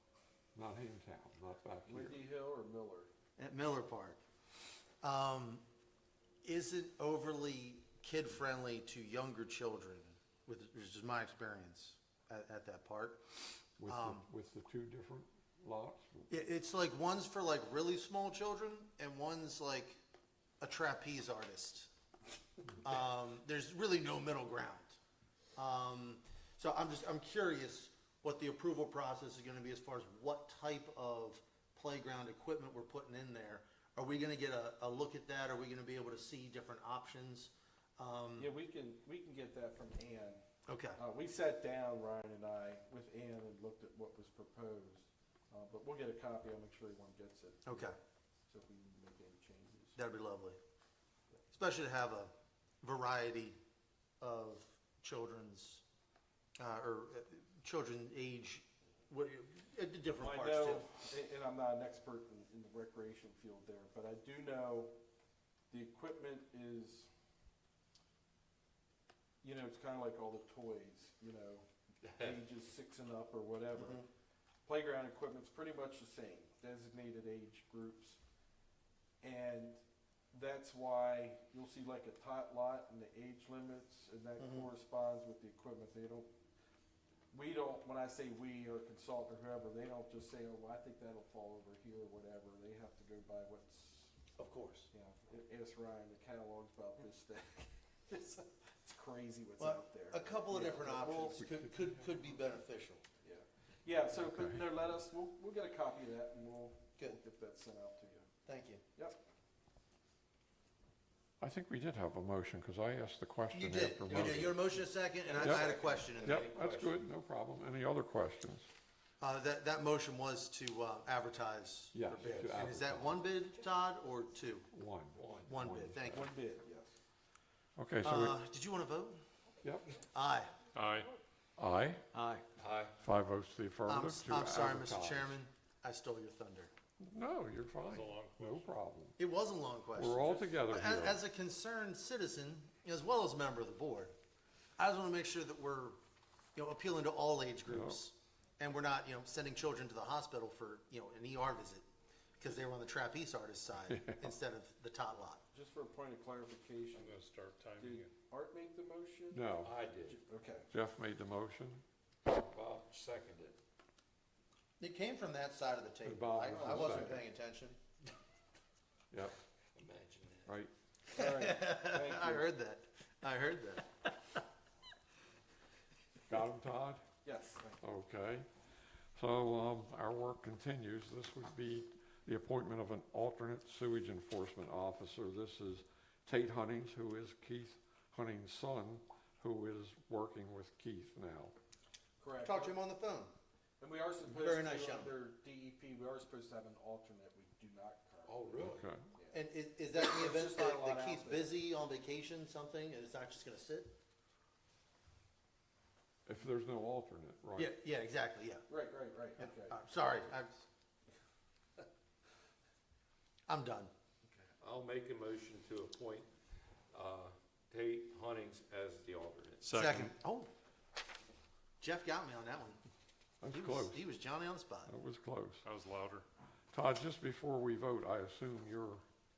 Not Hamtown, not back here. Windy Hill or Miller? at Miller Park, um, isn't overly kid-friendly to younger children, with, which is my experience at, at that park. With the, Um, with the two different lots? It, it's like, one's for like really small children, and one's like a trapeze artist. Um, there's really no middle ground. Um, so I'm just, I'm curious what the approval process is gonna be as far as what type of playground equipment we're putting in there. Are we gonna get a, a look at that? Are we gonna be able to see different options? Um, Yeah, we can, we can get that from Ann. okay, Uh, we sat down, Ryan and I, with Ann and looked at what was proposed, uh, but we'll get a copy, I'll make sure everyone gets it, okay, so if we need to make any changes. that'd be lovely. Especially to have a variety of children's, uh, or uh, children age, what, uh, different I parts too. know, and, and I'm not an expert in, in the recreation field there, but I do know the equipment is, you know, it's kinda like all the toys, you know, ages six and up or whatever. Mm-hmm. Playground equipment's pretty much the same, designated age groups. And that's why you'll see like a tot lot and the age limits, and that Mhm. corresponds with the equipment. They don't, we don't, when I say we or consultant or whoever, they don't just say, oh, well, I think that'll fall over here or whatever. They have to go by what's, Of course. you know, a- ask Ryan, the catalog's about this thing. It's it's crazy what's Well, out there. A couple of Yeah, different but we'll- options could, could, could be beneficial. Yeah, yeah, so, but, Okay. no, let us, we'll, we'll get a copy of that and we'll, Good. we'll get that sent out to you. Thank you. Yep. I think we did have a motion, because I asked the question You did, after you did. motion. Your motion is second, and I- I Yep. had a question in there. Yep, that's good, no problem. Any other questions? Uh, that, that motion was to uh, advertise Yes, for bids. to And is that advertise. one bid, Todd, or two? One. One bid, thank you. One bid, yes. Okay, so Uh, did you want to vote? we, yep. Aye. Aye. Aye, Aye. five votes to the I'm, affirmative s- to I'm sorry, Mr. advertise. Chairman, I stole your thunder. No, you're fine. a long No problem. It was a long question. We're all together But here. a- As a concerned citizen, as well as a member of the board, I just want to make sure that we're, you know, appealing to all age groups. And we're not, you know, sending children to the hospital for, you know, an ER visit because they were on the trapeze artist side instead of the tot lot. Just for a point of clarification, I'm gonna start timing did it. Art make the motion? No, I did. Okay, Jeff made the motion, Bob seconded. It came from that side of the table. Bob I, was I on wasn't second. paying attention. yep, Imagine that. right. all right, thank I you. heard that. I heard that. Got him, Todd? Yes, thank you. Okay, so, um, our work continues. This would be the appointment of an alternate sewage enforcement officer. This is Tate Huntings, who is Keith Hunting's son, who is working with Keith now. correct. Talked to him on the phone. And we are supposed Very nice to, gentleman. under DEP, we are supposed to have an alternate, we do not currently. Oh, really? Okay, And is, is that the There's event just not that a lot that out Keith's there. busy on vacation, something, and it's not just gonna sit? if there's no alternate, right? Yeah, yeah, exactly, yeah. Right, right, right, okay. Uh, Sorry, I'm, I'm done. I'll make a motion to appoint, uh, Tate Huntings as the alternate. Oh, Jeff got me on that one. That's He was, close. he was Johnny on the spot. That was close. I was louder. Todd, just before we vote, I assume you're